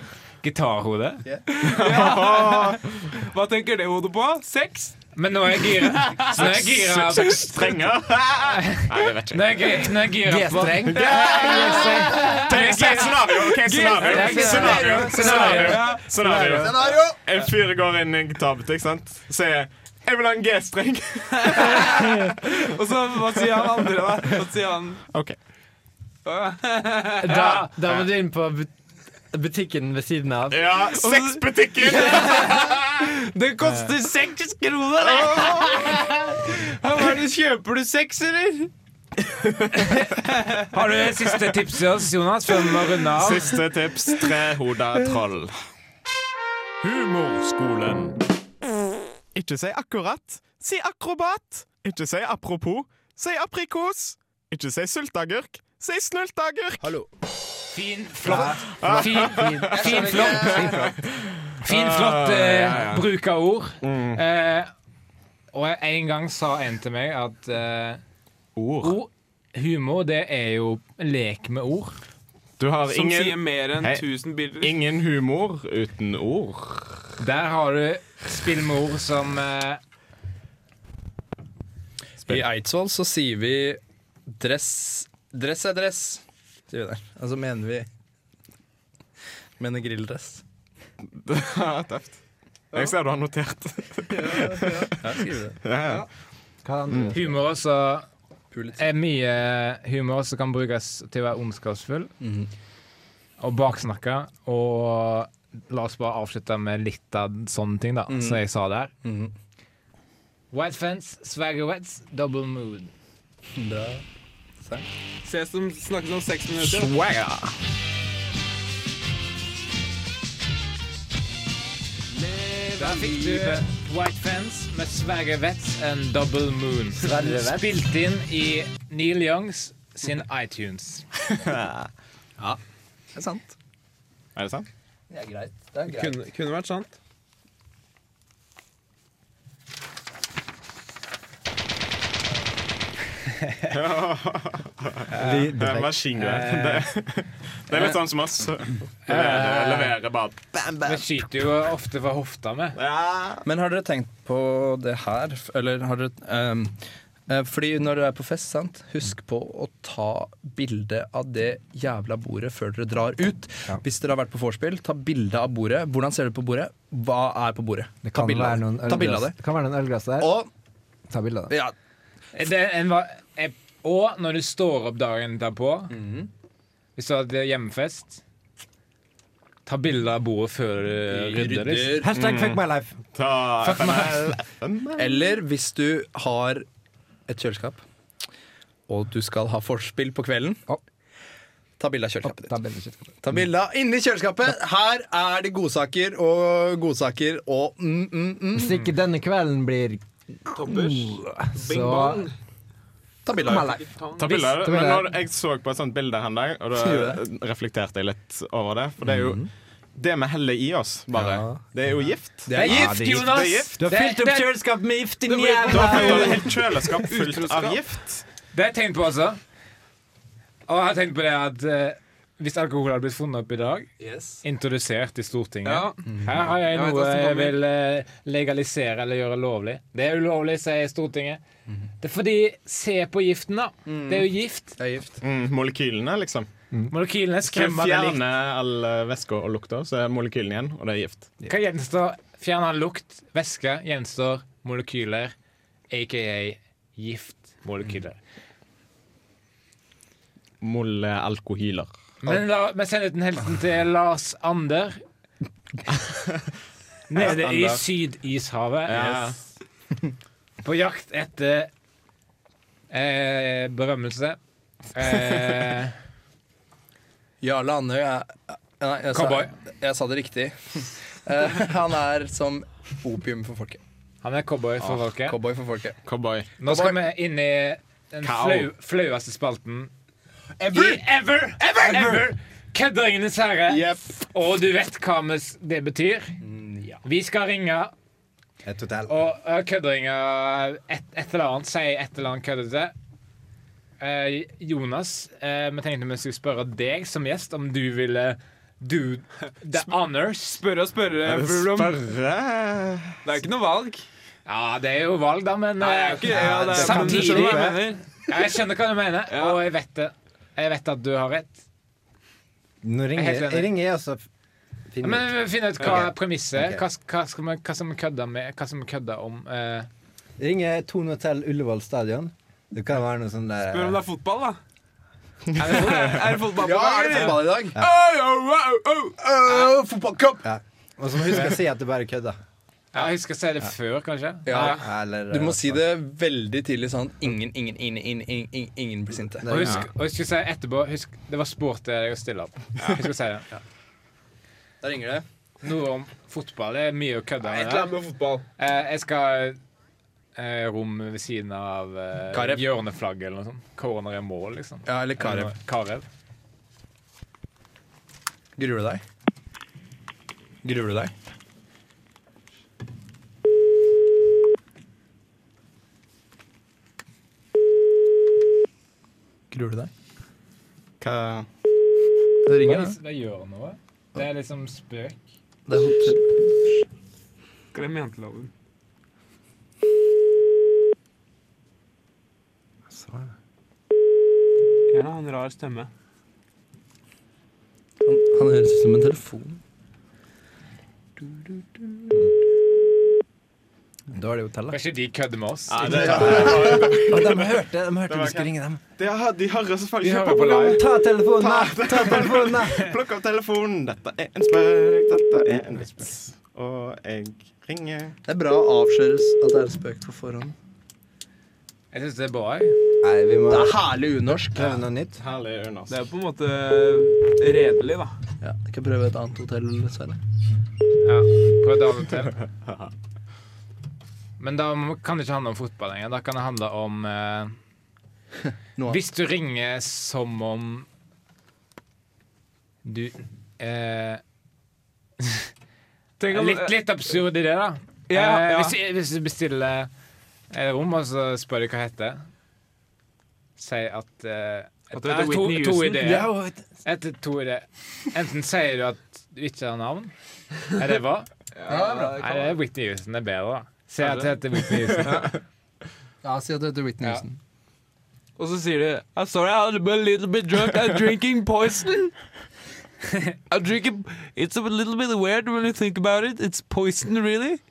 Gitarhode. Hva tenker det hodet på? Seks? Men nå er jeg gira. Så Nå er jeg gira. Seks strenger. Nei, jeg vet ikke. Nå er jeg gi- Nå er jeg gira på G-streng. Tenk si et scenario. ok, scenario. Scenario. Scenario. Scenario. En fyr går inn i en gitarbutikk, sant? Sier 'Jeg vil ha en G-streng'. Og så hva sier han andre, da? Hva sier han? Ok. Da, da må du inn på but- butikken ved siden av. Ja, sexbutikken! Det koster seks kroner! Hva er det, kjøper du seks, eller? Har du et siste tips til oss, Jonas, før vi må runde av? Siste tips. Trehoda troll. Humorskolen. Ikke si akkurat. Si akrobat. Ikke si apropos. Si aprikos. Ikke si sylteagurk. Si snulteagurk. Fin, flott. Fin, fin, flott. Fin, flott, fin, flott eh, bruk av ord. Eh, og en gang sa en til meg at eh, Ord. ord, humor, det er jo en lek med ord. Du har Som Eh, sier ingen, mer enn Hei. 1000 bilder. ingen humor uten ord. Der har du spill med ord som eh, I Eidsvoll så sier vi dress Dress er dress, sier vi der. Altså mener vi Mener grilldress. Tøft. Jeg ser du har notert. Her skriver vi det. Ja, ja. humor også Pulitzer. er mye humor som kan brukes til å være ondskapsfull og baksnakke. Og la oss bare avslutte med litt av sånne ting, da, som jeg sa der. Mhm. White fence, swagger wets, double mood. Bra. Se som snakkes om seks minutter. Der fikk du White Fence med Sverre Wetz and Double Moon. Wetz. Spilt inn i Neil Youngs sin iTunes. Det er sant. Er det sant? Det er greit. Det er greit. Kunne, kunne vært sant. Det er Eh. maskingevær. Eh, Det, det er litt sånn som oss. Leverer, leverer bare Vi skyter jo ofte fra hofta med. Men har dere tenkt på det her? F- Eller har dere ehm, eh, Fordi når dere er på fest, sant? husk på å ta bilde av det jævla bordet før dere drar ut. Hvis dere har vært på vorspiel, ta bilde av bordet. Hvordan ser det på bordet? Hva er på bordet? Det kan ta bilde være av noen det. Ta bilde av ølglass, det. det kan være noen ølglass der. Og Ta bilde av det. ja, Det er en, va- eh, og når du står opp dagen derpå, hvis du har hatt hjemmefest Ta bilde av bordet før du rydder. liksom. Hashtag fuck my life. ta FML. FML. Eller hvis du har et kjøleskap, og du skal ha vorspiel på kvelden, Å. ta bilde av kjøleskapet ditt. Ta bilde av kjøttkaker. Ta bilde av inni kjøleskapet. Her er det godsaker og godsaker og mm, mm, mm. Hvis ikke denne kvelden blir Toppers. altså. Bing så bong. Ta bilde Fuck av my kjøleskapet. life. Ta bilde av det. Visste vi Men det? når jeg så på et sånt bilde her en dag, og da reflekterte jeg litt over det. For det er jo det vi heller i oss, bare. Det er jo gift. Det er gift! Gift, Jonas! Det er gift. Du har Det- fylt opp det- kjøleskapet med gift, din Det blir- Da jævla får du et helt kjøleskap fullt av Utroskap. gift. Det har jeg tenkt på også. Og jeg har tenkt på det at eh, hvis alkohol hadde blitt funnet opp i dag, introdusert i Stortinget Ja. Mm. Her har jeg Jeg vet noe hva som jeg kommer. vil eh, legalisere eller gjøre lovlig. Det er ulovlig, sier Stortinget. Det er fordi Se på giften, da. Det er jo gift. Det er gift. Mm, molekylene, liksom. Molekylene Skal skremmer det likt. fjerne all eh, væske og lukta, så er molekylene igjen, og det er gift. Hva gjenstår? Fjerne lukt. Væske gjenstår molekyler, aka giftmolekyler. Molealkohyler. Men la vi sender ut en hilsen til Lars Ander. Nede i Sydishavet. Ja. På jakt etter eh, berømmelse. Eh, Jarle Andøy er Nei, jeg sa, Cowboy. jeg sa det riktig. Eh, Han er som opium for folket. Han er cowboy for folket. Cowboy for folket. Cowboy. Nå skal vi inn i den Cow. flau, flaueste spalten ever. I, ever, ever, ever. Kødderingenes herre. Og du vet hva vi s- det betyr. Vi skal ringe Et hotell. og ø, kødderinge et, et eller annet. Si et eller annet køddete. Eh, Jonas, eh, vi tenkte vi skulle spørre deg som gjest om du ville do the honors. Spørre og spørre. Problem. Sperre Det er ikke noe valg. Ja, det er jo valg, da, men Nei, det er eh, jo ikke, ja, det er, men du Samtidig- skjønner hva jeg mener. Ja, jeg skjønner hva du mener, Ja. og jeg vet det. Jeg vet at du har rett. Nå ringer Helt jeg, enig. jeg ringer jeg, og så f- Ja, finner Men jeg ut. vi finner ut hva Mm. Ok. premisset er. Ok. Hva, hva skal vi hva skal vi kødde med? Hva skal vi kødde om? eh, Jeg ringer Tone Hotell Ullevål Stadion. Det kan være noe sånn der Spør om det er fotball, da. Er det, er det fotball på Ja, er det gang, fotball i dag? eller? Oi, oh, oh, oh. fotballcup! ja. Og så må du huske å si at du bare kødder. ja, jeg husker å si det før, kanskje. Ja. Eller, Du må si det veldig tidlig, sånn at ingen, ingen, ingen, ingen, ingen, ingen, ingen blir sinte. Og husk, og husk å si etterpå husk, Det var sport det å stille opp. Husk å si det. Ja. Der ringer det. Noe om fotball. Det er mye å kødde Et med. eller der. annet med fotball. Eh, jeg skal eh, rom ved siden av eh, Karev. hjørneflagget eller noe sånt. Corner er mål, liksom. Ja, eller Karev. Karev. Gruer du deg? Gruer du deg? Gruer du deg? Hva Det Hva er ringer, det det. som- Det gjør noe. Det er liksom spøk. Det er hotell. Glem janteloven. Ja, en rar stemme. Han, han høres ut som en telefon. Da er det hotellet. Kanskje de kødder med oss? det, det, Og de hørte, de hørte vi var skulle ringe dem. har- De hører selvfølgelig De ikke hører på på programmet. Ta telefonen, da! Ta telefonen, da! Plukk opp telefonen. Dette er en spøk, dette er en vits. Og jeg ringer Det er bra å avsløres at det er spøk på forhånd. Jeg syns det er bra. Jeg. Nei, vi må Det er herlig unorsk. prøve noe nytt. Herlig, Jonas. Det er på en måte redelig, da. Ja, jeg kan prøve et annet hotell, dessverre. Ja, på et annet hotell. Men da må- kan det ikke handle om fotball lenger. Da kan det handle om eh, Noe Hvis du ringer som om du eh, Tenk om- litt, litt absurd idé, da. Ja, Eh, ja. Hvis, hvis du bestiller eh, rom, og så spør de hva det heter Si at eh, At du heter eh, to, Whitney to Houston? ideer. Etter to ideer. Enten sier du at du ikke har navn. Er det bra? Nei, det er Whitney Houston. Det er bedre, da. Si at det heter Whitney Houston. Ja, si at det heter Whitney Houston. Og så sier de I'm sorry, I'm a little bit drunk. I'm drinking poison. I'm drinking It's a little bit weird when you think about it. It's poison, really.